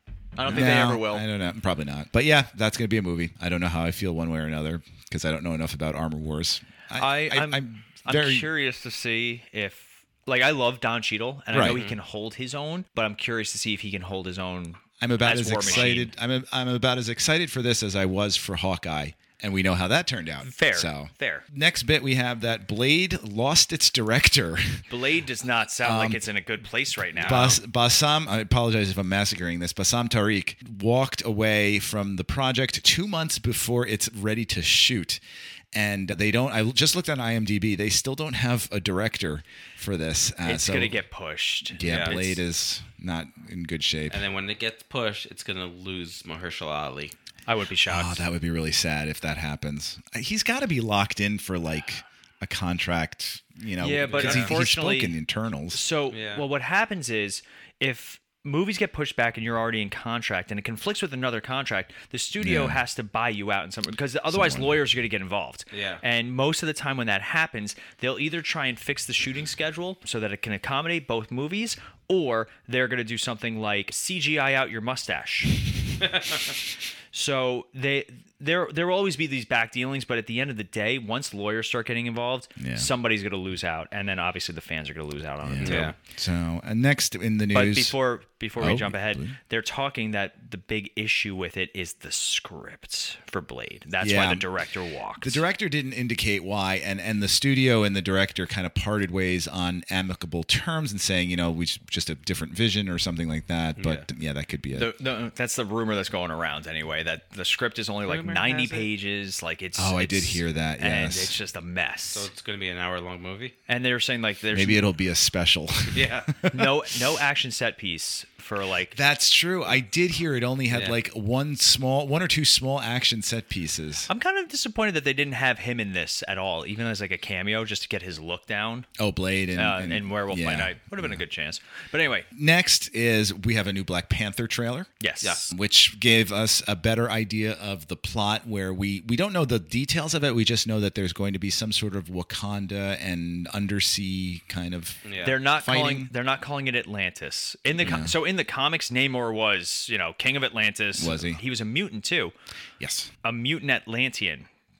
I don't think they No, ever will. I don't know. Probably not. But yeah, that's going to be a movie. I don't know how I feel one way or another because I don't know enough about Armor Wars. I, I, am I'm very curious to see if like I love Don Cheadle, and I know Right. he can hold his own, but I'm curious to see if he can hold his own. I'm about as as, War excited. I'm a, I'm about as excited for this as I was for Hawkeye, and we know how that turned out. Fair, So fair. Next bit we have that Blade lost its director. Blade does not sound like Um, it's in a good place right now. Bas- Bassam, I apologize if I'm massacring this. Bassam Tariq walked away from the project two months before it's ready to shoot. And they don't, I just looked on IMDb, they still don't have a director for this. Uh, it's so- gonna get pushed. Yeah, yeah, Blade is not in good shape. and then when it gets pushed, it's gonna lose Mahershala Ali. I would be Oh, shocked. that would be really sad if that happens. Uh, He's got to be locked in for like a contract, you know. Yeah, but 'cause he- unfortunately- he's spoken internals. so, Yeah. well, what happens is if movies get pushed back and you're already in contract and it conflicts with another contract, the studio Yeah. has to buy you out in some because otherwise Someone- lawyers are going to get involved. Yeah. And most of the time when that happens, they'll either try and fix the shooting schedule so that it can accommodate both movies or they're going to do something like CGI out your mustache. So they there there will always be these back dealings, but at the end of the day, once lawyers start getting involved, Yeah. somebody's going to lose out, and then obviously the fans are going to lose out on it too. Yeah. So, and next in the news, But before before we Oh, jump ahead, Blade. they're talking that the big issue with it is the script for Blade. That's why Yeah. the director walked. The director didn't indicate why, and and the studio and the director kind of parted ways on amicable terms and saying, you know, we just, just a different vision or something like that. But yeah, that could be it. The- the- that's the rumor that's going around anyway. That the script is only like Rumor ninety has it. pages. Like it's Oh, I did it's- hear that, and yes. it's just a mess. So it's gonna be an hour long movie. and they're saying like there's Maybe it'll be a special. Yeah. no no action set piece for like That's true. I did hear it only had Yeah. like one small, one or two small action set pieces. I'm kind of disappointed that they didn't have him in this at all, even as like a cameo, just to get his look down. Oh, Blade and, Uh, and, Werewolf by yeah. Night would have been a good chance. But anyway, Next is we have a new Black Panther trailer. yes, Yeah. Which gave us a better idea of the plot, where we we don't know the details of it. We just know that there's going to be some sort of Wakanda and undersea kind of. Yeah. they're not Fighting. calling they're not calling it Atlantis in the con- so in in the comics, Namor was, you know, king of Atlantis. Was he? He was a mutant too, Yes. a mutant Atlantean,